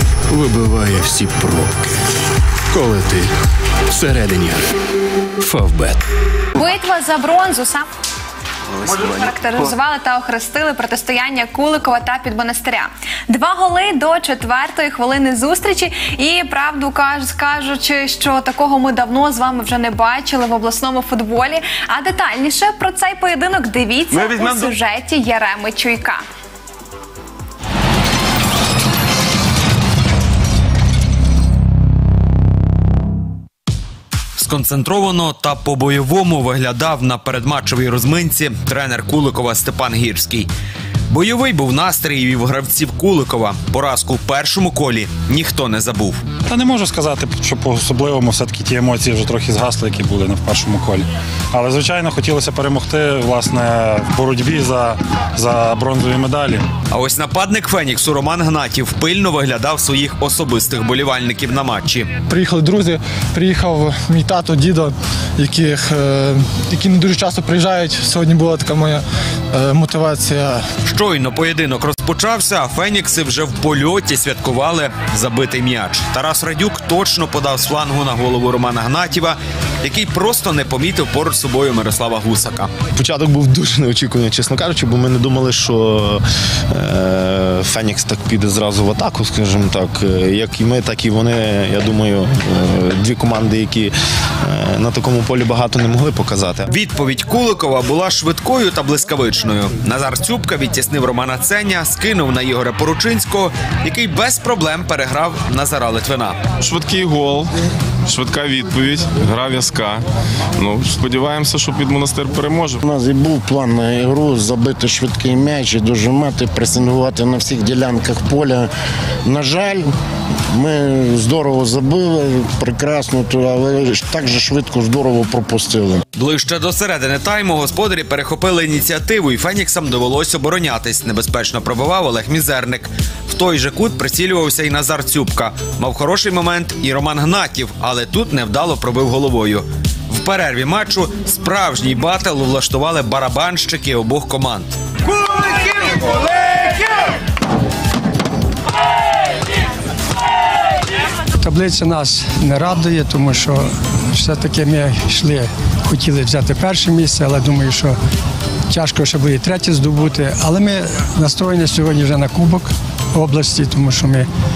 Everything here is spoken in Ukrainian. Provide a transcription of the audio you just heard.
вибиває всі пробки. Коли ти всередині. Фавбет. Битва за бронзу сам характеризували та охрестили протистояння Куликова та Підмонастиря. Два голи до четвертої хвилини зустрічі. І правду каж- скажучи, що такого ми давно з вами вже не бачили в обласному футболі. А детальніше про цей поєдинок дивіться у сюжеті Яреми Чуйка. Сконцентровано та по-бойовому виглядав на передматчевій розминці тренер Куликова Степан Гірський. Бойовий був настрій і в гравців Куликова. Поразку в першому колі ніхто не забув. Та не можу сказати, що по особливому все-таки ті емоції вже трохи згасли, які були на першому колі. Але звичайно хотілося перемогти власне в боротьбі за, за бронзові медалі. А ось нападник Феніксу Роман Гнатів пильно виглядав своїх особистих болівальників на матчі. Приїхали друзі, приїхав мій тато, дідо, яких, е, які не дуже часто приїжджають. Сьогодні була така моя е, мотивація. Щойно поєдинок розпочався, а Фенікси вже в польоті святкували забитий м'яч. Тарас Радюк точно подав з флангу на голову Романа Гнатєва, який просто не помітив поруч собою Мирослава Гусака. Початок був дуже неочікуваний, чесно кажучи, бо ми не думали, що е, Фенікс так піде зразу в атаку, скажімо так. Е, Як і ми, так і вони. Я думаю, е, дві команди, які на такому полі багато не могли показати. Відповідь Куликова була швидкою та блискавичною. Назар Цюбка відтіснив Романа Ценя, скинув на Ігоря Поручинського, який без проблем переграв Назара Литвина. Швидкий гол, швидка відповідь, гра в'язка. Ну, сподіваємося, що під монастир переможе. У нас і був план на ігру забити швидкий м'яч і дожимати, пресингувати на всіх ділянках поля. На жаль, ми здорово забили, прекрасно, але так же швидко здорово пропустили. Ближче до середини тайму господарі перехопили ініціативу, і Феніксам довелось оборонятись. Небезпечно пробивав Олег Мізерник. В той же кут прицілювався і Назар Цюбка. Мав хороший момент і Роман Гнатів, але тут невдало пробив головою. В перерві матчу справжній батл влаштували барабанщики обох команд. Таблиця нас не радує, тому що все-таки ми йшли, хотіли взяти перше місце, але думаю, що тяжко ще буде третє здобути. Але ми настроєні сьогодні вже на Кубок області, тому що ми